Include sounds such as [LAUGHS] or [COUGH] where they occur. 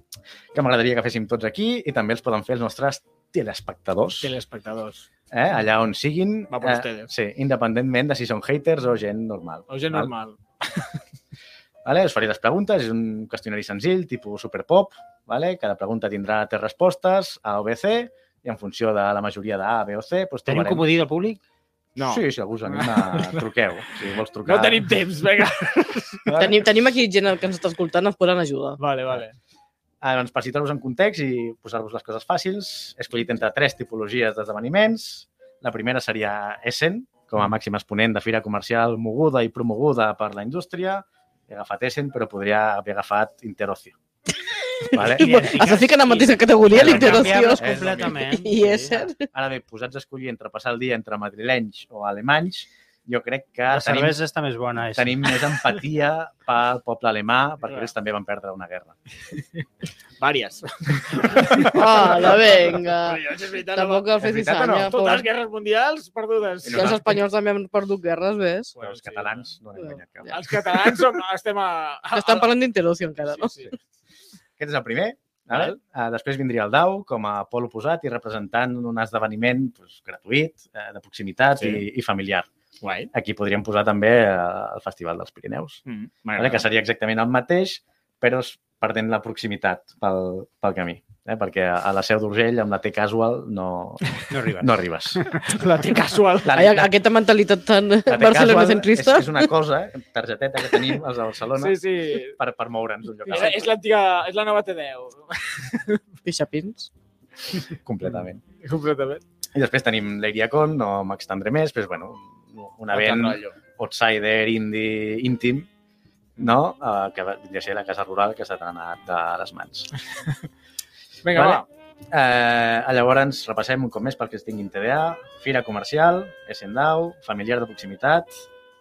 Que m'agradaria que féssim tots aquí i també els poden fer els nostres telespectadors, Telespectadors. eh? allà on siguin, eh, Va por ustedes. sí, independentment de si són haters o gent normal. O gent Val. normal. Vale? Us faré les preguntes, és un qüestionari senzill, tipus superpop, vale? cada pregunta tindrà tres respostes, A o B, C, i en funció de la majoria d'A, B o C, doncs Tenim trobarem... comodí del públic? No. Sí, si algú us anima, [LAUGHS] truqueu. Si vols trucar... No tenim temps, vinga. Vale? Tenim, tenim aquí gent que ens està escoltant, ens podran ajudar. Vale, vale. Ah, doncs, per situar-vos en context i posar-vos les coses fàcils, he escollit entre tres tipologies d'esdeveniments. La primera seria Essen, com a màxim exponent de fira comercial moguda i promoguda per la indústria. He agafat Essen, però podria haver agafat Interocio. Vale? Es fiquen en la mateixa categoria, l'interació. [LAUGHS] [LAUGHS] canviar. Completament. I és cert. Ara bé, posats a escollir entre passar el dia entre madrilenys o alemanys, jo crec que La tenim, cervesa està més bona. És. tenim més empatia pel poble alemà, perquè ells també van perdre una guerra. Vàries. Hola, Ah, [LAUGHS] venga. Vàries, és veritat. Tampoc el fes veritat o no? dissanya. Totes les pobres. guerres mundials perdudes. I els espanyols també han perdut guerres, ves? Però els catalans no han guanyat cap. Els catalans som, estem a... Ah, a Estan parlant d'Interozio encara, no? Sí, sí. Aquest és el primer. Vale. Val. Uh, després vindria el Dau com a pol oposat i representant un esdeveniment doncs, gratuït, eh, de proximitat Sí. sí. i, i familiar. Guai. Aquí podríem posar també eh, el Festival dels Pirineus, Mm, vale? M'agrada. que seria exactament el mateix, però es perdent la proximitat pel, pel camí. Eh? Perquè a la Seu d'Urgell, amb la T-Casual, no, No [LAUGHS] arribes. no arribes. [LAUGHS] La té casual. La, Ai, aquesta mentalitat tan la T-Casual barcelonacentrista. És, és una cosa, targeteta que tenim els de Barcelona, Sí, sí, sí. sí. per, per moure'ns d'un lloc a És, l'altre. és l'antiga... És la nova T10. Pixapins. Completament. [LAUGHS] Completament. I després tenim l'Eriacon, no m'extendré més, però és, bueno, un event outsider, indie, íntim, no? Eh, que vindria a ser la casa rural que s'ha anat de les mans. Vinga, Vale. va. Eh, llavors, repassem un cop més perquè es tinguin TDA, Fira Comercial, Essendau, Familiar de Proximitat,